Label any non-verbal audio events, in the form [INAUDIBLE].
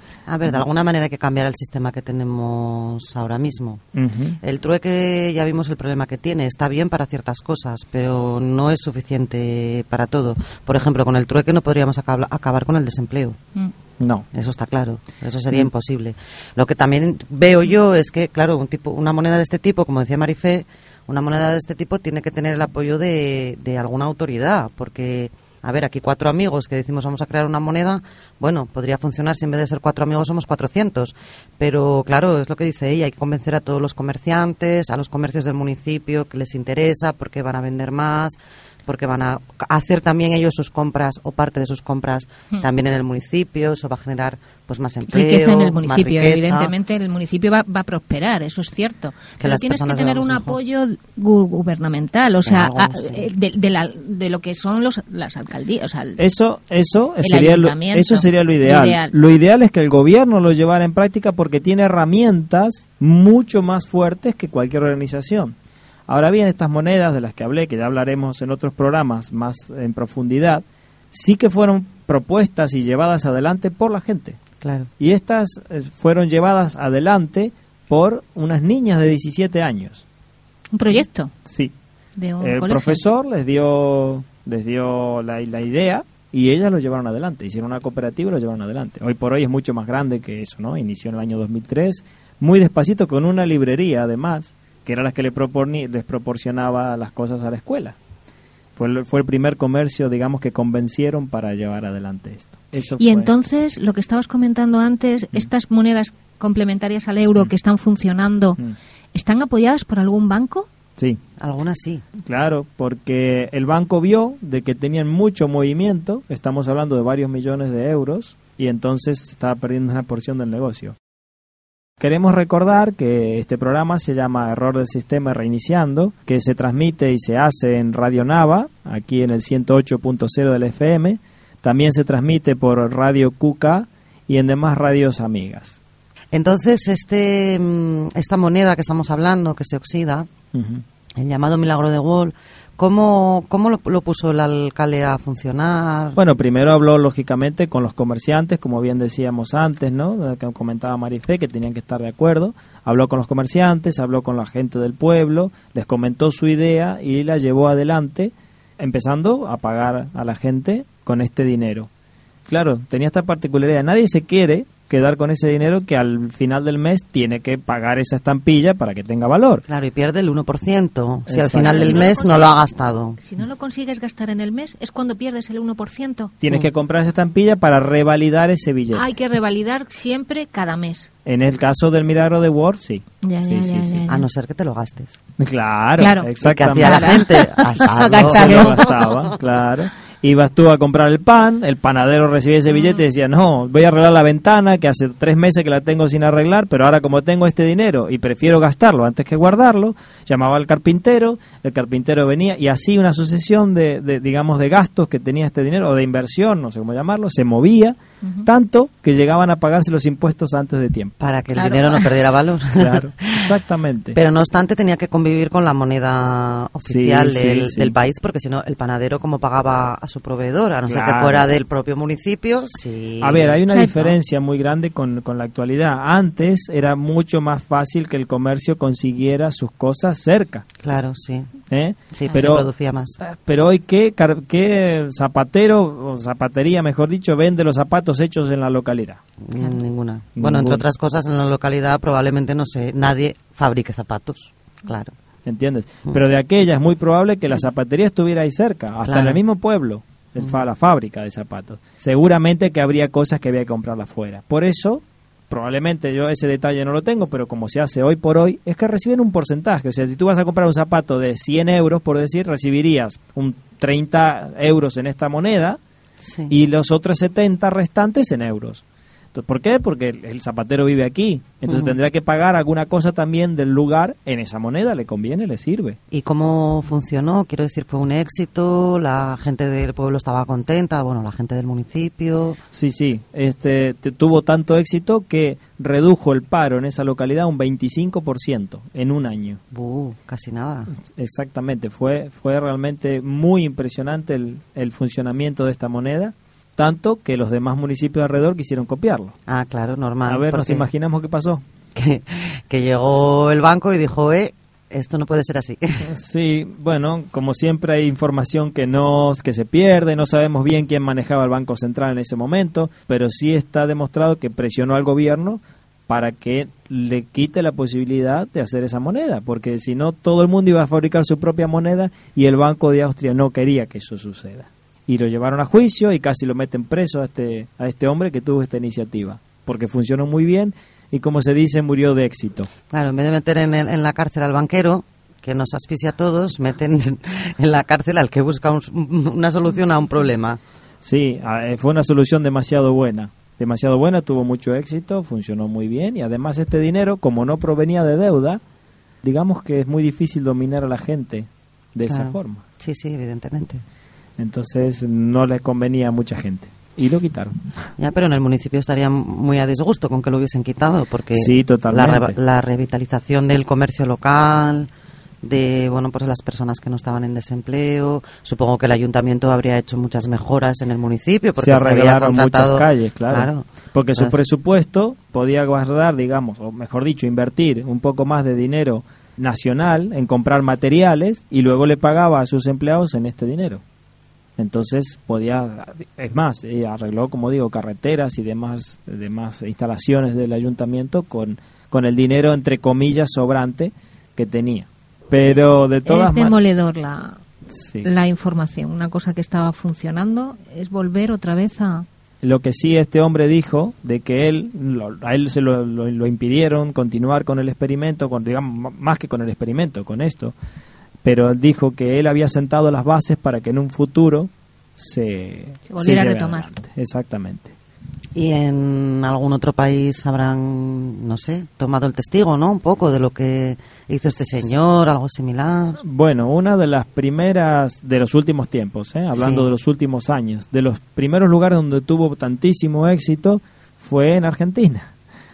A ver, de alguna manera hay que cambiar el sistema que tenemos ahora mismo. El trueque ya vimos el problema que tiene. Está bien para ciertas cosas, pero no es suficiente para todo. Por ejemplo, con el trueque no podríamos acab- acabar con el desempleo. Mm. No. Eso está claro. Eso sería imposible. Lo que también veo yo es que, claro, un tipo, una moneda de este tipo, como decía Marifé, una moneda de este tipo tiene que tener el apoyo de, de alguna autoridad, porque a ver, aquí cuatro amigos que decimos vamos a crear una moneda, bueno, podría funcionar si en vez de ser cuatro amigos somos 400. Pero claro, es lo que dice ella, hay que convencer a todos los comerciantes, a los comercios del municipio que les interesa porque van a vender más, porque van a hacer también ellos sus compras o parte de sus compras Hmm. también en el municipio, eso va a generar pues más empleo, riqueza en el municipio. Evidentemente, el municipio va, va a prosperar, eso es cierto. Pero tienes que tener un mejor. apoyo gu- gubernamental, o sea, algo, a- sí. eh, de, de la- de lo que son los, las alcaldías. O sea, el- Eso, eso El sería lo, eso sería lo ideal. Lo ideal. Lo ideal es que el gobierno lo llevara en práctica porque tiene herramientas mucho más fuertes que cualquier organización. Ahora bien, estas monedas de las que hablé, que ya hablaremos en otros programas más en profundidad, sí que fueron propuestas y llevadas adelante por la gente. Claro. Y estas eh, fueron llevadas adelante por unas niñas de 17 años. un proyecto Sí. de un El colegio. profesor les dio, les dio la, la idea y ellas lo llevaron adelante. Hicieron una cooperativa y lo llevaron adelante. Hoy por hoy es mucho más grande que eso, ¿no? Inició en el año 2003, muy despacito, con una librería además, que era la que le les proporcionaba las cosas a la escuela. Fue el, fue el primer comercio, digamos, que convencieron para llevar adelante esto. Eso Y fue- entonces, lo que estabas comentando antes, estas monedas complementarias al euro que están funcionando, Mm. ¿están apoyadas por algún banco? Sí, Algunas sí. Claro, porque el banco vio de que tenían mucho movimiento, estamos hablando de varios millones de euros, y entonces estaba perdiendo una porción del negocio. Queremos recordar que este programa se llama Error del Sistema Reiniciando, que se transmite y se hace en Radio Nava, aquí en el 108.0 del FM, también se transmite por Radio QK y en demás radios amigas. Entonces, este, mm, esta moneda que estamos hablando, que se oxida, el llamado milagro de Wall, ¿cómo, cómo lo, lo puso el alcalde a funcionar? Bueno, primero habló lógicamente con los comerciantes, como bien decíamos antes, ¿no? Que comentaba Marifé, que tenían que estar de acuerdo. Habló con los comerciantes, habló con la gente del pueblo, les comentó su idea y la llevó adelante, empezando a pagar a la gente con este dinero. Claro, tenía esta particularidad. Nadie se quiere quedar con ese dinero que al final del mes tiene que pagar esa estampilla para que tenga valor. Claro, y pierde el 1%, si al final del mes no lo ha gastado. Si no lo consigues gastar en el mes, es cuando pierdes el 1%. Tienes que comprar esa estampilla para revalidar ese billete. Hay que revalidar siempre cada mes. En el caso del milagro de Word, sí. Ya, sí, ya, sí, ya, sí. ya, ya. A no ser que te lo gastes. Claro, Claro. ¿Qué exactamente. hacía la gente? Gastarlo. Se lo gastaba, claro. Ibas tú a comprar el pan, el panadero recibía ese billete y decía, no, voy a arreglar la ventana, que hace tres meses que la tengo sin arreglar, pero ahora como tengo este dinero y prefiero gastarlo antes que guardarlo, llamaba al carpintero, el carpintero venía y así una sucesión de, de, digamos, de gastos que tenía este dinero, o de inversión, no sé cómo llamarlo, se movía tanto que llegaban a pagarse los impuestos antes de tiempo. Para que el Claro. dinero no perdiera valor. Claro, [LAUGHS] exactamente. Pero no obstante tenía que convivir con la moneda oficial Sí, del, sí. del país, porque si no, el panadero como pagaba a su proveedor, a no ser que Claro. fuera del propio municipio, sí. A ver, hay una diferencia muy grande con, con la actualidad. Antes era mucho más fácil que el comercio consiguiera sus cosas cerca. Claro, sí. ¿eh? Sí, pero, se producía más. pero hoy, ¿qué, qué zapatero, o zapatería, mejor dicho, vende los zapatos hechos en la localidad? Mm, Ninguna. Bueno, entre otras cosas, en la localidad probablemente, no sé, nadie fabrique zapatos. Claro. ¿Entiendes? Pero de aquella es muy probable que la zapatería estuviera ahí cerca, hasta Claro. en el mismo pueblo, fa- la fábrica de zapatos. Seguramente que habría cosas que había que comprarlas fuera. Por eso, probablemente yo ese detalle no lo tengo, pero como se hace hoy por hoy, es que reciben un porcentaje. O sea, si tú vas a comprar un zapato de 100 euros, por decir, recibirías un 30 euros en esta moneda Sí. y los otros 70 restantes en euros. ¿Por qué? Porque el, el zapatero vive aquí. Entonces Ujú. tendrá que pagar alguna cosa también del lugar en esa moneda. Le conviene, le sirve. ¿Y cómo funcionó? Quiero decir, ¿fue un éxito? ¿La gente del pueblo estaba contenta? Bueno, la gente del municipio. Sí, sí. Este, te- tuvo tanto éxito que redujo el paro en esa localidad un 25% en un año. Buh, casi nada. Exactamente. Fue, fue realmente muy impresionante el, el funcionamiento de esta moneda. Tanto que los demás municipios alrededor quisieron copiarlo. Ah, claro, normal. A ver, nos imaginamos qué pasó. [LAUGHS] Que, que llegó el banco y dijo, eh, esto no puede ser así. [LAUGHS] Sí, bueno, como siempre hay información que no que se pierde, no sabemos bien quién manejaba el Banco Central en ese momento, pero sí está demostrado que presionó al gobierno para que le quite la posibilidad de hacer esa moneda, porque si no todo el mundo iba a fabricar su propia moneda y el Banco de Austria no quería que eso suceda. Y lo llevaron a juicio y casi lo meten preso a este a este hombre que tuvo esta iniciativa, porque funcionó muy bien y como se dice murió de éxito. Claro, en vez de meter en, el- en la cárcel al banquero, que nos asfixia a todos, meten [LAUGHS] en la cárcel al que busca un- [LAUGHS] una solución a un problema. Sí, eh, fue una solución demasiado buena. Demasiado buena, tuvo mucho éxito, funcionó muy bien y además este dinero, como no provenía de deuda, digamos que es muy difícil dominar a la gente de esa forma. Sí, sí, evidentemente. Entonces no le convenía a mucha gente y lo quitaron. Ya, pero en el municipio estarían muy a disgusto con que lo hubiesen quitado, porque Sí, totalmente. La, re- la revitalización del comercio local, de bueno, pues las personas que no estaban en desempleo, supongo que el ayuntamiento habría hecho muchas mejoras en el municipio, porque se arreglaron muchas calles, claro. Porque su presupuesto podía guardar, digamos, o mejor dicho, invertir un poco más de dinero nacional en comprar materiales y luego le pagaba a sus empleados en este dinero. Entonces podía, es más, eh, arregló, como digo, carreteras y demás, demás instalaciones del ayuntamiento con, con el dinero, entre comillas, sobrante que tenía. Pero de todas es maneras... demoledor la, Sí. la información. Una cosa que estaba funcionando es volver otra vez a... Lo que sí este hombre dijo de que él lo- a él se lo, lo- lo impidieron continuar con el experimento, con digamos más que con el experimento, con esto, pero él dijo que él había sentado las bases para que en un futuro se, Se volviera a retomar. adelante. Exactamente. Y en algún otro país habrán, no sé, tomado el testigo, ¿no? Un poco de lo que hizo este señor, algo similar. Bueno, una de las primeras de los últimos tiempos, ¿eh? hablando Sí. de los últimos años, de los primeros lugares donde tuvo tantísimo éxito fue en Argentina.